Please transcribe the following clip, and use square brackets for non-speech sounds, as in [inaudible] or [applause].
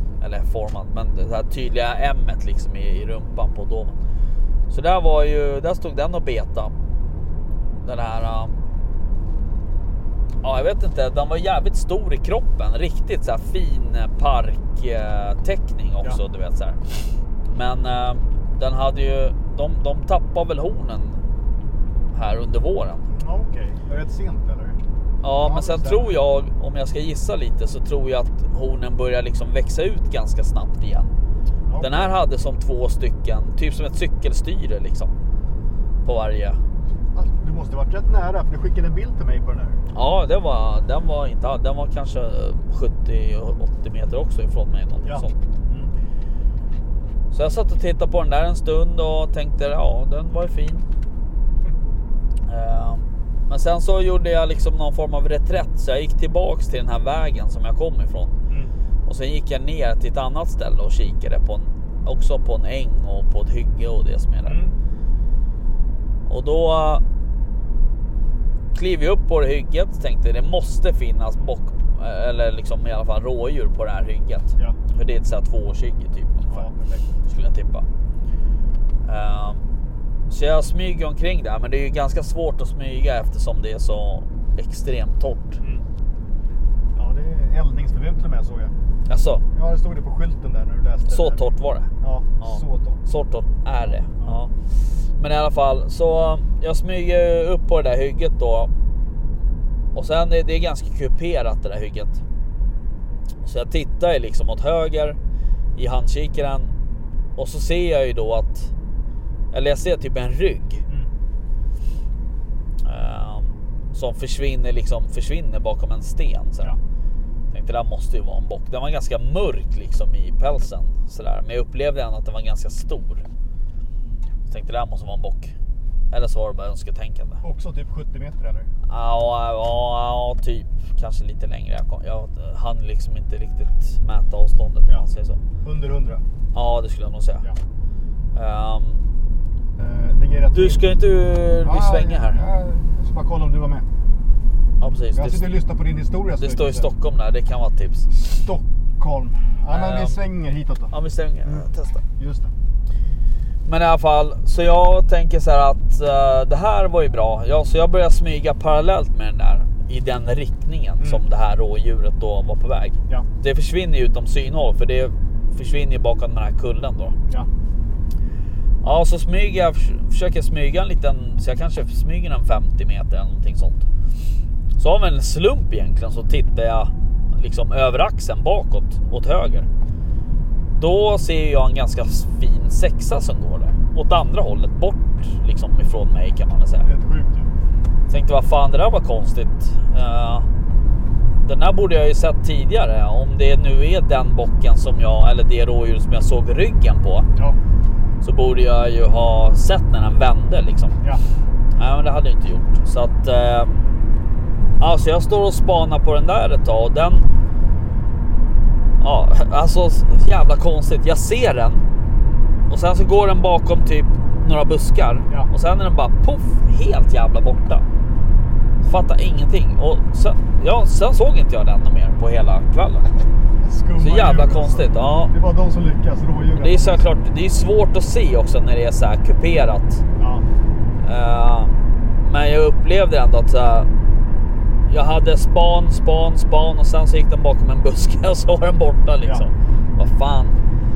Eller formad, men det här tydliga M liksom i, i rumpan på domen. Så där var ju, där stod den och beta. Den här... äh, Ja, jag vet inte. Den var jävligt stor i kroppen. Riktigt så här fin parktäckning också, Ja. du vet så här. Men äh, den hade ju, de, de tappade väl hornen här under våren. Mm, Okej. Var det rätt sent eller? Ja, Ja, men det sen stämmer. tror jag, om jag ska gissa lite, så tror jag att hornen börjar liksom växa ut ganska snabbt igen. Okej. Den här hade som två stycken, typ som ett cykelstyre liksom. På varje. Ah, Du måste varit rätt nära för du skickade en bild till mig på den här. Ja, det var, den var inte, den var kanske 70-80 meter också ifrån mig. Något sånt. Mm. Så jag satt och tittade på den där en stund och tänkte ja, den var ju fin. Eh, Men sen så gjorde jag liksom någon form av reträtt så jag gick tillbaks till den här vägen som jag kom ifrån. Mm. Och sen gick jag ner till ett annat ställe och kikade på en, också på en äng och på ett hygge och det som är där. Mm. Och då klev jag upp på det hygget och tänkte det måste finnas bock eller liksom i alla fall rådjur på det här hygget. Ja. För det är ett så här tvåårshygge typ. Ja, ungefär, perfekt. skulle jag tippa. Ehm, så jag smyger omkring där men det är ju ganska svårt att smyga eftersom det är så extremt torrt. Mm. Ja, det är eldningsförbud till och med såg jag. Alltså, Ja, det stod det på skylten där när du läste. så den där. torrt var det. Ja, Ja. så torrt. Sortot är det. Ja. Men i alla fall, så um, jag smyger upp på det där hygget då. Och sen, är det är ganska kuperat det där hygget. Så jag tittar ju liksom åt höger i handkikaren. Och så ser jag ju då att, eller jag ser typ en rygg. Mm. ehm, som försvinner liksom, försvinner bakom en sten. Så här. Ja. Tänkte det där måste ju vara en bock. Den var ganska mörk liksom i pälsen. Så där. Men jag upplevde ändå att den var ganska stor. Så tänkte det där måste vara en bock. Eller så var det bara önsketänkande. Också typ 70 meter eller? Ja, ja, ja, ja, typ kanske lite längre. Jag, kom, jag hann liksom inte riktigt mäta avståndet om Ja. man säger så. Under 100. Ja, det skulle jag nog säga. Ja. Ehm, Eh, Det är rätt Ah, du ska inte ur- vi svänga här. Ja, jag ska bara kolla om du var med. Ja, precis. Jag sitter och Det, lyssnar på Mm. din historia. det så mycket, står i så- Stockholm där. Det kan vara ett tips. Stockholm. Ja, men vi Ehm. svänger hitåt då. Ja, vi stänger. Mm. Testa. Just det. Men i alla fall, så jag tänker så här att eh, det här var ju bra. Ja, så jag börjar smyga parallellt med den där i den riktningen Mm. som det här rådjuret då var på väg. Ja, Det försvinner ju utom synhåll för det försvinner ju bakom den här kullen då. ja. Ja, så smyger jag, förs- försöker smyga en liten, så jag kanske smyger en 50 meter eller någonting sånt. Så av en slump egentligen så tittar jag liksom över axeln bakåt åt höger. Då ser jag en ganska fin sexa som går där. Åt andra hållet, bort liksom ifrån mig kan man väl säga. Helt sjukt ju. Tänkte vad fan det där var konstigt. Eh, den här borde jag ju sett tidigare. Om det nu är den bocken som jag, eller det rådjur som jag såg ryggen på. Ja, Så borde jag ju ha sett när den vände liksom. ja. Nej men det hade jag inte gjort. Så att... Eh, alltså jag står och spanar på den där ett tag och den... Ja, alltså jävla konstigt. Jag ser den. Och sen så går den bakom typ några buskar. Ja. Och sen är den bara poff, helt jävla borta. Fattar ingenting. Och sen, ja, sen såg inte jag den mer på hela kvällen. Skumma Så djur, jävla alltså. konstigt. Ja. Det är bara de som lyckas, rådjuren. Det är såklart, det är svårt att se också när det är så här kuperat. Ja, Eh, men jag upplevde ändå att så här, jag hade span, span, span och sen så gick den bakom en buske [laughs] och så var den borta liksom. Vad fan.